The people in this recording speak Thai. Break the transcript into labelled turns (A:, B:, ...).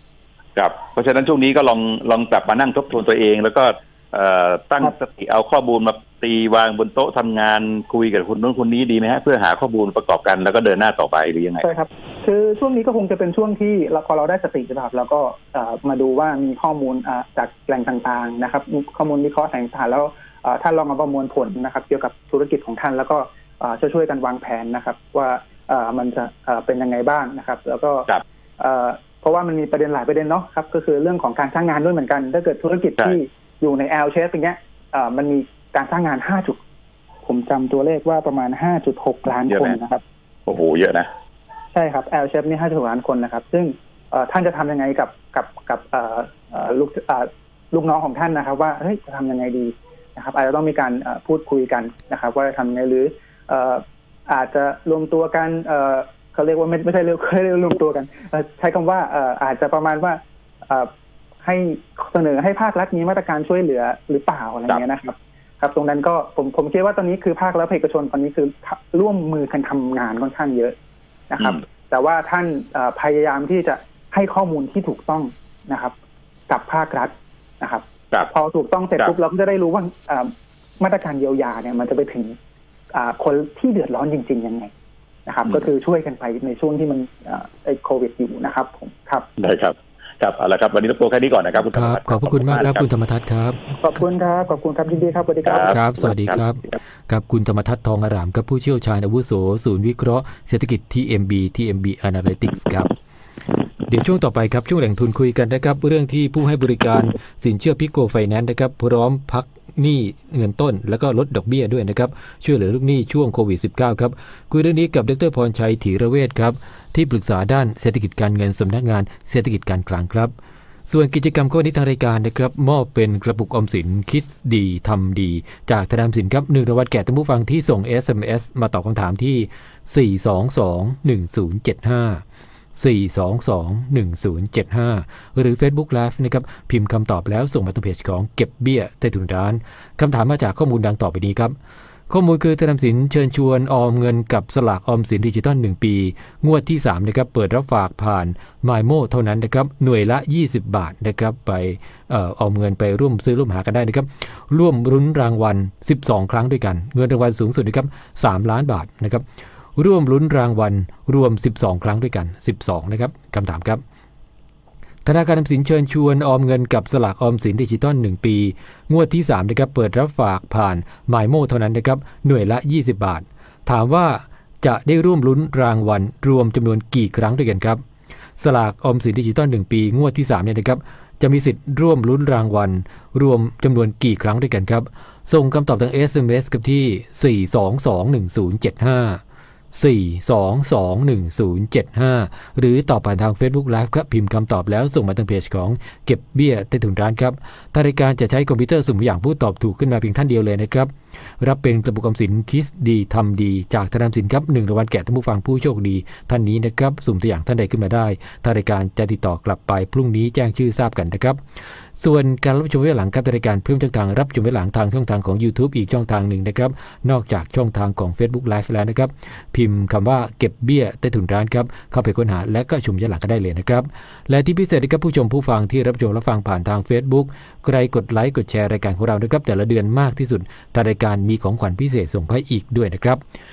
A: ครับเพราะฉะนั้นช่วงนี้ก็ลองลองกลับมานั่งทบทวนตัวเอง แล้วก็เอ่อตั้ง
B: ครับ
A: สติเอาข้อมูลมาตีวางบนโต๊ะทำงานคุยกับคนนู้นคนนี้ดีไหมฮะเพื่อหาข้อมูลประกอบกันแล้วก็เดินหน้าต่อไปหรือยังไง
B: ใช่ครับ คือช่วงนี้ก็คงจะเป็นช่วงที่เราพอเราได้สตินะครับเราก็เอ่อมาดูว่ามีข้อมูลอ่าจากแหล่งต่างๆนะครับมีข้อมูลวิเคราะห์ต่างๆแล้วเอ่อ ท่านลองมาประมวลผลนะครับ เกี่ยวกับธุรกิจของท่านแล้วก็เอ่อช่วยๆกันวางแผนนะครับ ว่าเอ่อมันจะเอ่อเป็นยังไงบ้างนะครับ แล้วก็
A: ครับ
B: เอ่อเพราะว่ามันมีประเด็นหลายประเด็นเนาะครับก็คือเรื่องของการสร้างงานด้วยเหมือนกัน ถ้าเกิดธุรกิจ
A: ใช่
B: ที่อยู่ใน L shape อย่างเงี้ยเอ่อมันมีการสร้างงาน5จุดผผมจำตัวเลขว่าประมาณ5.6ล้าน
A: เยอะ
B: ค
A: ไหม
B: นนะครับ
A: โอ้โหเยอะนะ
B: ใช่ครับ L shape นี่56ล้านคนนะครับ ซึ่งเอ่อท่านจะทำยังไงกับกับกับเอ่อเอ่อลูกเอ่อลูกน้องของท่านนะครับ ว่าเฮ้ยจะทำยังไงดี นะครับอาจจะต้องมีการเอ่อพูดคุยกันนะครับว่าจะทำยังไงหรือเอ่ออาจจะรวมตัวกันเอ่อเขาเรียกว่าไม่ไม่ใช่เรียกเขาเรียกว่ารวมตัวกันเอ่อใช้คำว่าเอ่ออาจจะประมาณว่าเอ่อให้เสนอให้ภาครัฐมีมาตรการช่วยเหลือหรือเปล่าอะไรเงี้ยนะครับ ครับตรงนั้นก็ผมผมคิดว่าตอนนี้คือภาครัฐและเอกชนตอนนี้คือร่วมมือกันทำงานค่อนข้างเยอะนะครับ
A: อืม
B: แต่ว่าท่านเอ่อพยายามที่จะให้ข้อมูลที่ถูกต้องนะครับ กับภาครัฐนะครับ
A: ครับ
B: พอถูกต้องเสร็จ
A: ครับ
B: ปุ๊บเราก็จะได้รู้ว่าเอ่อมาตรการเยียวยาเนี่ยมันจะไปถึงอ่าคนที่เดือดร้อนจริงๆยังไงนะครับ ก็คือช่วยกันไปในช่วงที่มันเอ่อไอ้โควิดอยู่นะครับผมครับ
A: ได้ครับครับเอาละครับวันนี้รบกวนแค่นี้ก่อนนะครับคุณ
C: ค
A: ธรรม
C: รับ
A: ทัศน์
C: ขอบพระคุณมากครับคุณธรรมทัศน์ครับ
B: ขอบคุณครับขอบคุณครับยินดีครับสวัสดีครับ
C: ครับสวัสดีครับกับคุณธรรมทัศน์ทองอารามกับผู้เชี่ยวชาญอาวุโสศูนย์วิเคราะห์เศรษฐกิจ TMB TMB Analytics ครับ เดี๋ยวช่วงต่อไปครับช่วงแหล่งทุนคุยกันนะครับ เรื่องที่ผู้ให้บริการสินเชื่อพิโกไฟแนนซ์นะครับพร้อมพักหนี้เงินต้น แล้วก็ลดดอกเบี้ยด้วยนะครับช่วยเหลือลูกหนี้ช่วงโควิด -19 ครับคุยเรื่องนี้กับดรพรชัยถีระเวชครับที่ปรึกษาด้านเศรษฐกิจการเงินสำนักงานเศรษฐกิจการคลังครับ ส่วนกิจกรรมข้อนี้ทางรายการนะครับมอบเป็นกระปุกออมสินคิดดีทำดี จากธนาคารสินครับหนึ่งรางวัลแก่ท่านผู้ฟังที่ส่ง SMS มาตอบคำถามที่ 4221075 4221075 หรือ Facebook Live นะครับ พิมพ์คำตอบแล้วส่งมาทางเพจของเก็บเบี้ยใต้ถุนร้าน คำถามมาจากข้อมูลดังต่อไปนี้ครับข้อมูลคือธนาคารสินเชิญชวนออมเงินกับสลากออมสินดิจิตอล1 ปี งวดที่3นะครับเปิดรับฝากผ่าน m y m o เท่านั้นนะครับหน่วยละ 20 บาทนะครับไปออออมเงินไปร่วมซื้อร่วมหากันได้นะครับร่วมรุ้นรางวัล 12 ครั้งด้วยกัน เงินรางวัลสูงสุดนะครับ3ล้านบาทนะครับ ร่วมลุ้นรางวัลรวม 12 ครั้งด้วยกัน 12 นะครับคำถามครับ ธนาคารออมสินเชิญชวนออมเงินกับสลากออมสินดิจิตอล1ปี งวดที่3นะครับเปิดรับฝากผ่านหมายโมเท่านั้นนะครับหน่วยละ 20 บาท ถามว่าจะได้ร่วมลุ้นรางวัลรวมจำนวนกี่ครั้งด้วยกันครับ สลากออมสินดิจิตอล1ปี งวดที่3เนี่ยนะครับจะมีสิทธิ์ร่วมลุ้นรางวัล รวมจำนวนกี่ครั้งด้วยกันครับ ส่งคำตอบทาง SMS กับที่ 4221075 4221075 หรือตอบผ่านทาง Facebook Live ครับพิมพ์คำตอบแล้วส่งมาทางเพจของเก็บเบี้ยใต้ถุนร้านครับทางรายการจะใช้คอมพิวเตอร์สุ่มอย่างผู้ตอบถูกขึ้นมาเพียงท่านเดียวเลยนะครับ รับเป็นกระปุกออมสินคิสดีทำดี จากธนาคารสินครับหนึ่งรางวัลแก่ท่านผู้ฟังผู้โชคดี ท่านนี้นะครับสุ่มตัวอย่างท่านใดขึ้นมาได้ทางรายการจะติดต่อกลับไปพรุ่งนี้แจ้งชื่อทราบกันนะครับ ส่วนการรับชมย้อนหลังครับรายการเพิ่มช่องทางรับชมย้อนหลังทางช่องทางของ YouTube อีกช่องทางหนึ่งนะครับ นอกจากช่องทางของ Facebook Live แล้วนะครับ พิมพ์คำว่าเก็บเบี้ยใต้ถุนร้านครับ เข้าไปค้นหาและก็ชมย้อนหลังก็ได้เลยนะครับ และที่พิเศษนะครับผู้ชมผู้ฟังที่รับชมรับฟังผ่านทาง Facebook ใครกดไลค์กดแชร์รายการของเรานะครับ แต่ละเดือนมากที่สุดทางรายการมีของขวัญพิเศษส่งให้อีกด้วยนะครับ